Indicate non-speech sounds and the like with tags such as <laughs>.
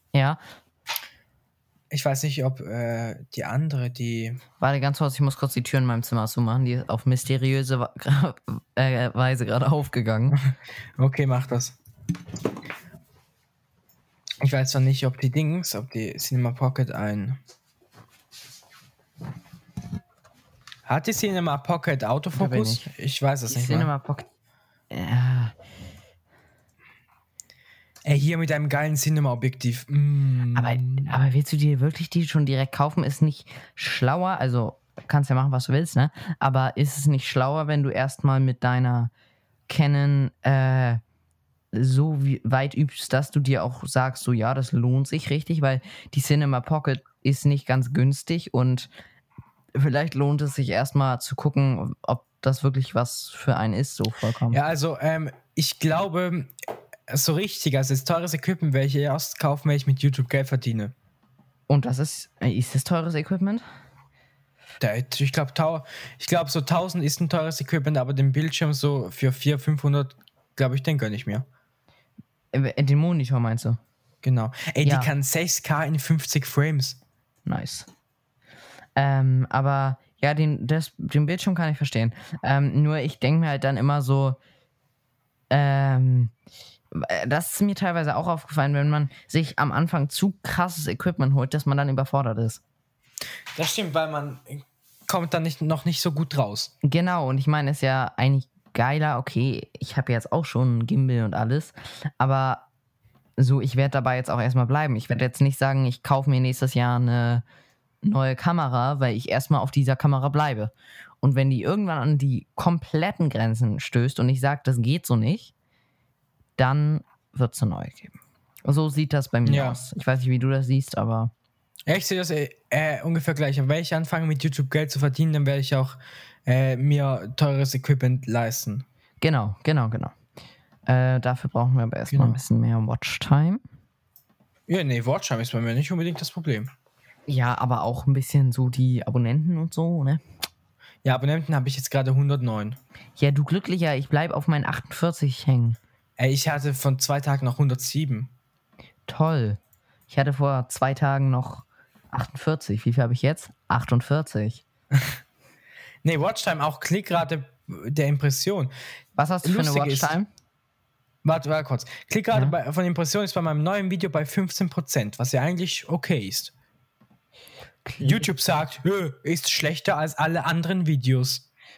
Ja. Ich weiß nicht, ob äh, die andere, die. Warte ganz kurz, ich muss kurz die Tür in meinem Zimmer zumachen. Die ist auf mysteriöse Wa- <laughs> äh, Weise gerade aufgegangen. Okay, mach das. Ich weiß zwar nicht, ob die Dings, ob die Cinema Pocket ein. Hat die Cinema Pocket Autofokus? Da Ich. weiß es Die nicht. Mehr. Cinema Pocket. Ja. Ey, hier mit einem geilen Cinema-Objektiv. Mm. Aber, aber willst du dir wirklich die schon direkt kaufen? Ist nicht schlauer, also kannst ja machen, was du willst, ne? Aber ist es nicht schlauer, wenn du erstmal mit deiner Canon äh, so wie, weit übst, dass du dir auch sagst, so ja, das lohnt sich richtig, weil die Cinema Pocket ist nicht ganz günstig und vielleicht lohnt es sich erstmal zu gucken, ob das wirklich was für einen ist, so vollkommen. Ja, also ähm, ich glaube, so richtig, also das teures Equipment werde ich erst kaufen, wenn ich mit YouTube Geld verdiene. Und das ist, äh, ist das teures Equipment? Da, ich glaube, ich glaub, so 1000 ist ein teures Equipment, aber den Bildschirm so für 400, 500, glaube ich, den gönne ich mir. Äh, Den Monitor meinst du? Genau. Ey, Ja. die kann 6K in 50 Frames. Nice. Ähm, aber ja, den, das, den Bildschirm kann ich verstehen. Ähm, nur ich denke mir halt dann immer so, ähm, das ist mir teilweise auch aufgefallen, wenn man sich am Anfang zu krasses Equipment holt, dass man dann überfordert ist. Das stimmt, weil man kommt dann nicht, noch nicht so gut raus. Genau, und ich meine, ist ja eigentlich geiler, okay, ich habe jetzt auch schon einen Gimbal und alles, aber so, ich werde dabei jetzt auch erstmal bleiben. Ich werde jetzt nicht sagen, ich kaufe mir nächstes Jahr eine neue Kamera, weil ich erstmal auf dieser Kamera bleibe. Und wenn die irgendwann an die kompletten Grenzen stößt und ich sage, das geht so nicht, dann wird es eine neue geben. So sieht das bei mir Ja. aus. Ich weiß nicht, wie du das siehst, aber Ja, ich sehe das äh, äh, ungefähr gleich. Aber Wenn ich anfange, mit YouTube Geld zu verdienen, dann werde ich auch äh, mir teures Equipment leisten. genau, genau, genau. Äh, dafür brauchen wir aber erstmal Genau. ein bisschen mehr Watchtime. Ja, nee, Watchtime ist bei mir nicht unbedingt das Problem. Ja, aber auch ein bisschen so die Abonnenten und so, ne? Ja, Abonnenten habe ich jetzt gerade 109. Ja, du glücklicher, ich bleib auf meinen 48 hängen. Ey, ich hatte von zwei Tagen noch 107. Toll. Ich hatte vor zwei Tagen noch 48. Wie viel habe ich jetzt? 48. Nee, Watchtime, auch Klickrate der Impression. Was hast du für eine Lustig ist- Watchtime? Warte, warte kurz. Klickrate Ja. bei, von Impression ist bei meinem neuen Video bei 15%, was ja eigentlich okay ist. YouTube sagt, "Ö, ist schlechter als alle anderen Videos.